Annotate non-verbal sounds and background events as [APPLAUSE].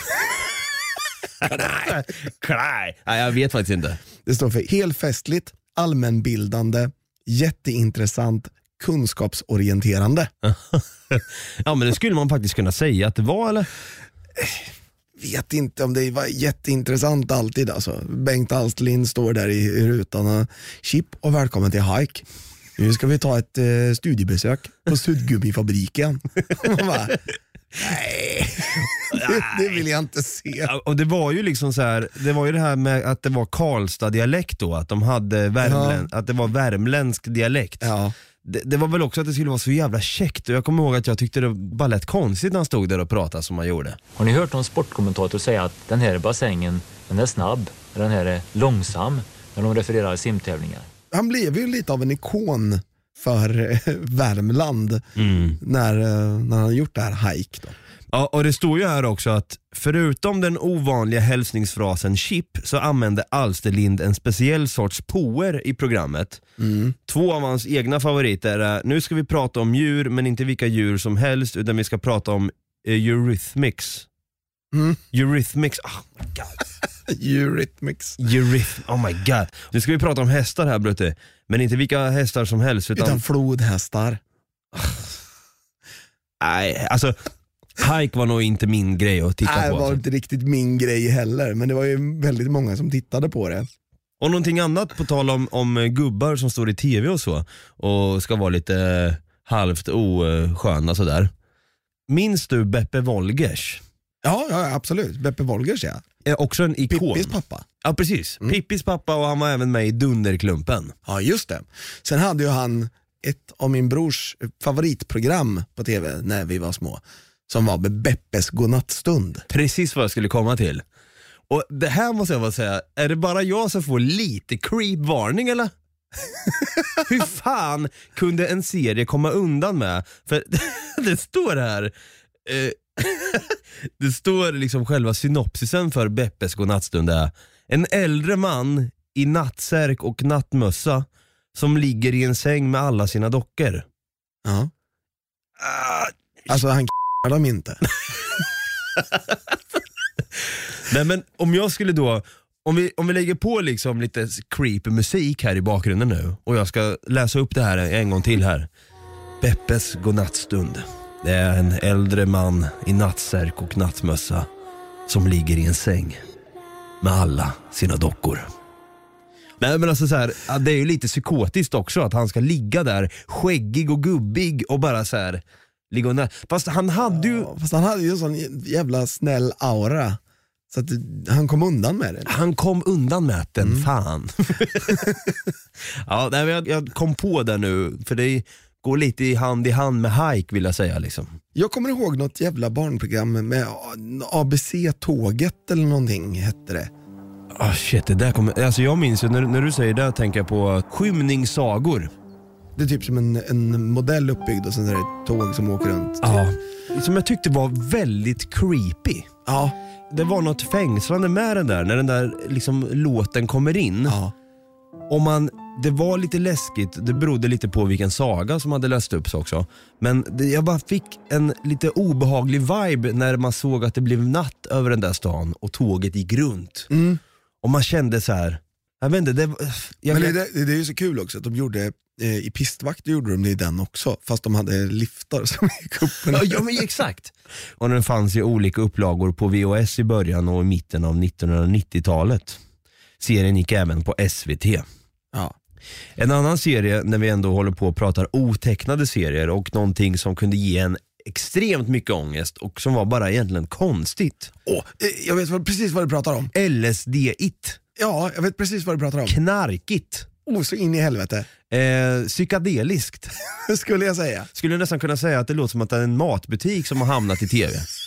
[LAUGHS] Nej. Nej, jag vet faktiskt inte. Det står för helfestligt, allmänbildande, jätteintressant, kunskapsorienterande. Ja men det skulle man faktiskt kunna säga att det var eller? Vet inte om det var jätteintressant alltid alltså. Bengt Alsterlind står där i, i rutan och chip och välkommen till Hike. Nu ska vi ta ett eh, studiebesök på [LAUGHS] suddgummifabriken. Man bara, Nej, [LAUGHS] det, det vill jag inte se. Ja, Och det var ju liksom så här, det var ju det här med att det var Karlstad-dialekt då, att de hade värmlän, att det var värmländsk dialekt. Ja. Det, det var väl också att det skulle vara så jävla käckt och jag kommer ihåg att jag tyckte det bara lät konstigt när han stod där och pratade som han gjorde. Har ni hört någon sportkommentator säga att den här bassängen, den är snabb, den här är långsam när de refererar simtävlingar? han blev ju lite av en ikon för eh, Värmland när, eh, när han gjort det här Hike. Då. Ja, och det står ju här också att förutom den ovanliga hälsningsfrasen chip så använde Alsterlind en speciell sorts poer i programmet. Mm. Två av hans egna favoriter är nu ska vi prata om djur men inte vilka djur som helst utan vi ska prata om eh, Eurythmics. Mm. Eurythmics, oh my god. [LAUGHS] Eurythmics. Euryth, oh my god. Nu ska vi prata om hästar här Brutte, men inte vilka hästar som helst utan, Utan flodhästar. [LAUGHS] nej alltså Hike var nog inte min grej att titta Nej, på. det var alltså. inte riktigt min grej heller, men det var ju väldigt många som tittade på det. Och någonting annat på tal om, om gubbar som står i tv och så och ska vara lite eh, halvt osköna sådär. Minns du Beppe Wolgers? Ja, ja absolut. Beppe Wolgers ja. Är också en ikon. Pippis pappa. Ja precis, Pippis pappa och han var även med i Dunderklumpen. Ja, just det. Sen hade ju han ett av min brors favoritprogram på tv när vi var små, som var med Beppes godnattstund. Precis vad jag skulle komma till. Och det här måste jag bara säga, är det bara jag som får lite creep-varning eller? [LAUGHS] Hur fan kunde en serie komma undan med? För [LAUGHS] det står här, eh, [LAUGHS] det står liksom själva synopsisen för Beppes godnattstund är En äldre man i nattsärk och nattmössa som ligger i en säng med alla sina dockor. Ja. Ah. Alltså han [LAUGHS] k***ar [LAUGHS] dem inte. Nej men om jag skulle då, om vi, om vi lägger på liksom lite creepy musik här i bakgrunden nu och jag ska läsa upp det här en gång till här. Beppes godnattstund. Det är en äldre man i nattsärk och nattmössa som ligger i en säng med alla sina dockor. Nej men alltså så här, ja, det är ju lite psykotiskt också att han ska ligga där skäggig och gubbig och bara så här ligga och nä- Fast han hade ju, Fast han hade ju en sån jävla snäll aura. Så att han kom undan med det. Han kom undan med den, fan. Mm. [LAUGHS] ja, nej, men jag, jag kom på det nu, för det går lite i hand i hand med hike vill jag säga. Liksom. Jag kommer ihåg något jävla barnprogram med ABC-tåget eller någonting hette det. Ah shit, det där kommer, alltså jag minns ju, när, när du säger det tänker jag på skymningssagor. Det är typ som en, en modell uppbyggd och sen är det ett tåg som åker runt. Ja. Som jag tyckte var väldigt creepy. Ja, Det var något fängslande med den där, när den där liksom, låten kommer in. ja. Om man, det var lite läskigt, det berodde lite på vilken saga som hade läst upp sig också. Men det, jag bara fick en lite obehaglig vibe när man såg att det blev natt över den där stan och tåget gick runt. Och man kände så här. jag vet inte, det, var- jag, Men vet- det, det, det är ju så kul också att de gjorde, eh, i pistvakt gjorde de det i den också, fast de hade liftar som [LAUGHS] gick upp. och Ja, ner. ja men exakt. [LAUGHS] Och den fanns i olika upplagor på VHS i början och i mitten av 1990-talet. Serien gick även på SVT. Ja. En annan serie, när vi ändå håller på och pratar otecknade serier och någonting som kunde ge en extremt mycket ångest och som var bara egentligen konstigt. Åh, eh, jag vet vad, precis vad du pratar om. LSD-igt, Ja, jag vet precis vad du pratar om. knarkigt, Oh, så in i helvete, [LAUGHS] eh, psykadeliskt. skulle jag säga. Skulle nästan kunna säga att det låter som att det är en matbutik som har hamnat i TV.